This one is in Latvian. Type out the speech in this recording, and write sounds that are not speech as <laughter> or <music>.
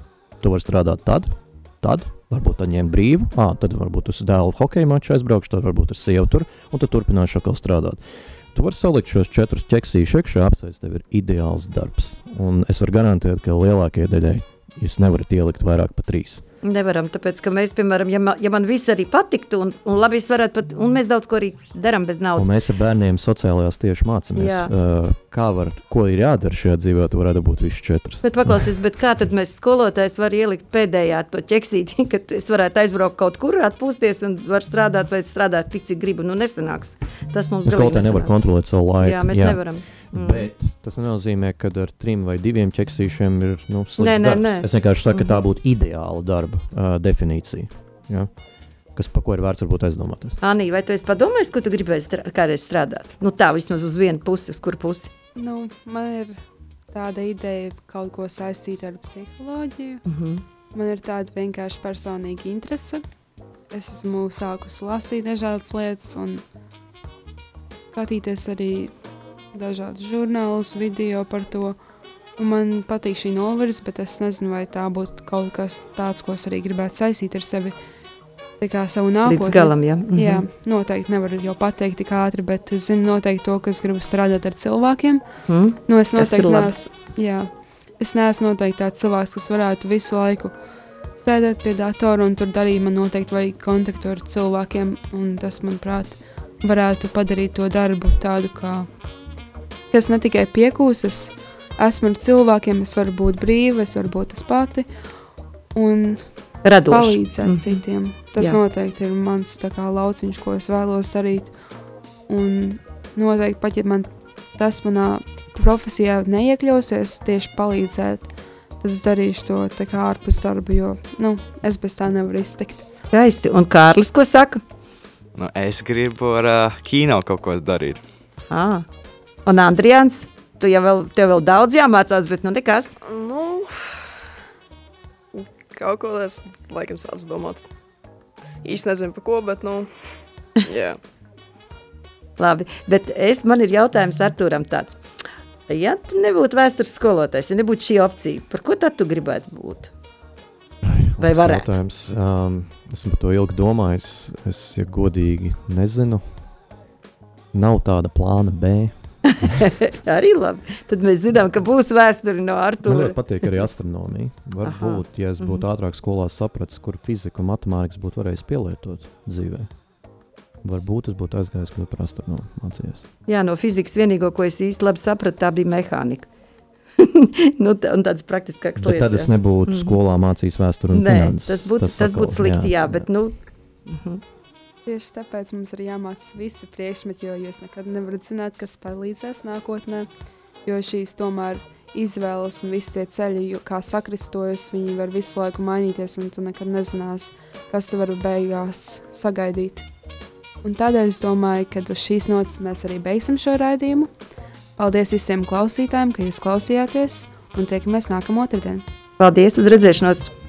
Tu vari strādāt tad, tad varbūt tad ņemt brīvu. À, tad varbūt uz dēlu hokeja maču aizbraukšu, tad varbūt ar sievu tur, un tad turpināšu atkal strādāt. Tu vari salikt šos četrus ķeksīšus iekšā, apsveic, tev ir ideāls darbs. Un es varu garantēt, ka lielākajai daļai jūs nevarat ielikt vairāk par trīs. Nevaram, tāpēc, ka mēs, piemēram, ja man, ja man viss arī patiktu, un, un labi, es varētu pat, un mēs daudz ko arī darām bez Un naudas. mēs ar bērniem sociālajās tieši mācāmies. Jā. Uh, kā var, ko ir jādara šajā dzīvē, tu varētu būt visus četrus. Bet paklausies, bet kā tad mēs skolotājs var ielikt pēdējā to ķeksīti, <laughs> ka es varētu aizbraukt kaut kur, atpūsties un var strādāt vai strādāt tik, cik gribu. Nu, nesanāks. Tas mums Skolotāji nevar nesanāk. kontrolēt savu laiku. Jā, mēs jā. nevaram. Mm. Bet tas nenozīmē, ka ar trim vai diviem ķeksīšiem ir nu, slikts Nē, nē, darbs. nē. Es vienkārši saku, ka tā Mhm. būtu ideāla darba uh, definīcija. Ja? Kas, par ko ir vērts varbūt aizdomāties. Anī, vai tu esi padomājis, ko tu gribēji strā kādreiz strādāt? Nu, tā vismaz uz vienu pusi, uz kuru pusi. Nu, man ir tāda ideja kaut ko saistīt ar psiholoģiju. Mm -hmm. Man ir tāda vienkārši personīga interese. Es esmu sākusi lasīt dažādas lietas un skatīties arī dažādus žurnālus, video par to. Un man patīk šī novirze, bet es nezinu, vai tā būtu kaut kas tāds, ko es arī gribētu saistīt ar sevi. Savu nākotni. Līdz galam, jā. Mhm. Jā, noteikti nevaru jau pateikt tik ātri, bet es zinu noteikti to, ka es gribu strādāt ar cilvēkiem. Mm. Nu, es noteikti neesmu, jā, es neesmu noteikti tāds cilvēks, kas varētu visu laiku sēdēt pie datora un tur darīt. Man noteikti vajag kontaktu ar cilvēkiem, un tas, manuprāt, varētu padarīt to darbu tādu, kā kas ne tikai piekūs, es esmu ar cilvēkiem, es varu būt brīva, es varu būt tas pati. Un Radoši. palīdzēt mm. Citiem. Tas Jā. Noteikti ir mans tā kā, lauciņš, ko es vēlos darīt. Un noteikti, pat ja man tas manā profesijā neiekļausies, tieši palīdzēt, tad es darīšu to kā ārpus darba, jo nu, es bez tā nevaru iztikt. Skaisti. Un Kārlis, ko saka? Nu, es gribu ar uh, kino kaut ko darīt. À. Un Andrijāns, tu jau vēl, tev vēl daudz jāmācās, bet nu nekas. Nu, kaut ko es laikam sācu domāt. Īsti nezinu par ko, bet, nu, <laughs> jā. Labi, bet es, man ir jautājums Artūram tāds. Ja tu nebūtu vēstures skolotājs, ja nebūtu šī opcija, par ko tad tu gribētu būt? Vai varētu? jautājums. Um, esmu par to ilgi domājis. Es, ja godīgi, nezinu. Nav tāda plāna B. <laughs> Arī labi. Tad mēs zinām, ka būs vēsture no Man Artūra. ļoti patīk arī astronomija. Varbūt, ja es būtu Mhm. ātrāk skolā sapratis, kur fizika un matemātikas būtu varējis pielietot dzīvē. Varbūt es būtu aizgājis kļūt par astronomu mācījies. Jā, no fizikas vienīgo, ko es īsti labi sapratu, tā bija mehānika. <laughs> nu, tā, un tādas praktiskākas Bet lietas. tad es jā. nebūtu Mhm. skolā mācījis vēsturi un Nē, finanses. tas būtu, tas, tas būtu slikti, jā, jā bet nu, mhm. Tieši tāpēc mums ir jāmācās visi priekšmeti, jo jūs nekad nevarat zināt, kas palīdzēs nākotnē. Jo šīs tomēr izvēles un visi tie ceļi, jo- kā sakristojas, viņi var visu laiku mainīties, un tu nekad nezināsi, kas te var beigās sagaidīt. Un tādēļ es domāju, ka uz šīs nots mēs arī beigsim šo raidījumu. Paldies visiem klausītājiem, ka jūs klausījāties, un tiekamies nākamā otrdienā. paldies, uz redzēšanos!